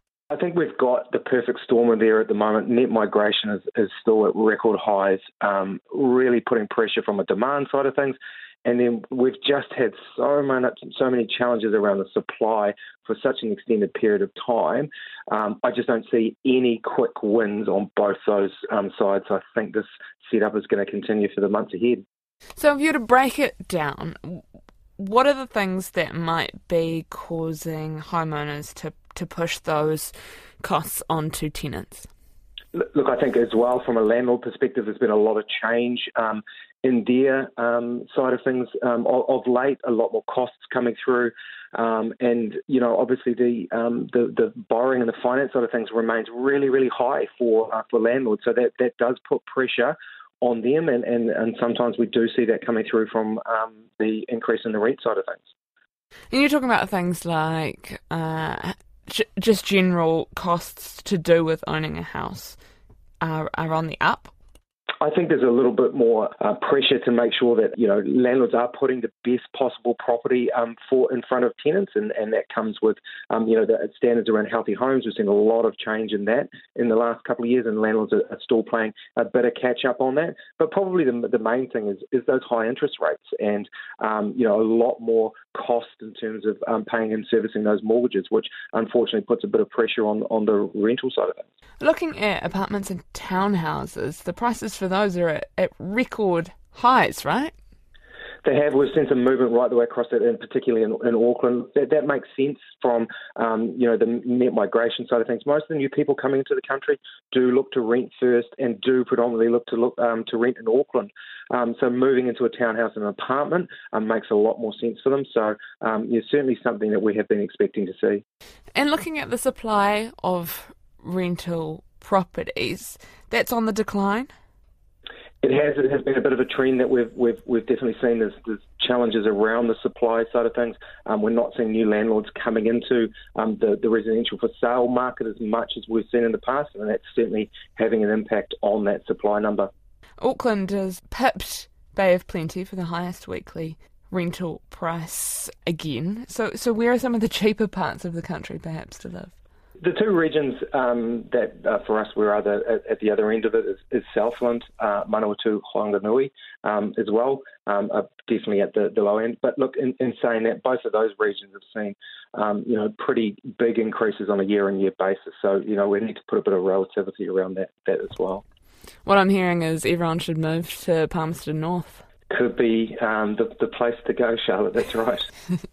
I think we've got the perfect storm there at the moment. Net migration is, is still at record highs, um, really putting pressure from a demand side of things. And then we've just had so many, so many challenges around the supply for such an extended period of time. Um, I just don't see any quick wins on both those um, sides. I think this setup is going to continue for the months ahead. So, if you were to break it down, what are the things that might be causing homeowners to, to push those costs onto tenants? Look, I think as well from a landlord perspective, there's been a lot of change um, in their um, side of things um, of, of, late. A lot more costs coming through, um, and you know, obviously the, um, the, the borrowing and the finance side of things remains really, really high for uh, for landlords. So that that does put pressure on them, and, and, and sometimes we do see that coming through from um, the increase in the rent side of things. And you're talking about things like uh, just general costs to do with owning a house are, are on the up I think there's a little bit more uh, pressure to make sure that you know landlords are putting the best possible property um, for in front of tenants, and, and that comes with um, you know the standards around healthy homes. We've seen a lot of change in that in the last couple of years, and landlords are, are still playing a bit of catch up on that. But probably the, the main thing is is those high interest rates, and um, you know a lot more cost in terms of um, paying and servicing those mortgages, which unfortunately puts a bit of pressure on on the rental side of things. Looking at apartments and townhouses, the prices for those are at, at record highs, right? They have. We've seen some movement right the way across it, and particularly in, in Auckland. That, that, makes sense from um, you know the net migration side of things. Most of the new people coming into the country do look to rent first, and do predominantly look to look um, to rent in Auckland. Um, so moving into a townhouse and an apartment um, makes a lot more sense for them. So um, yeah, certainly something that we have been expecting to see. And looking at the supply of rental properties, that's on the decline. It has. It has been a bit of a trend that we've we've we've definitely seen. There's, there's challenges around the supply side of things. Um, we're not seeing new landlords coming into um, the the residential for sale market as much as we've seen in the past, and that's certainly having an impact on that supply number. Auckland has pipped Bay of Plenty for the highest weekly rental price again. So, so where are some of the cheaper parts of the country, perhaps, to live? The two regions um, that uh, for us we're either at, at, the other end of it is, is Southland, uh, Manawatu, Whanganui um, as well, um, are definitely at the, the, low end. But look, in, in, saying that, both of those regions have seen um, you know pretty big increases on a year-on-year basis. So you know we need to put a bit of relativity around that that as well. What I'm hearing is everyone should move to Palmerston North could be um, the, the place to go, Charlotte. That's right.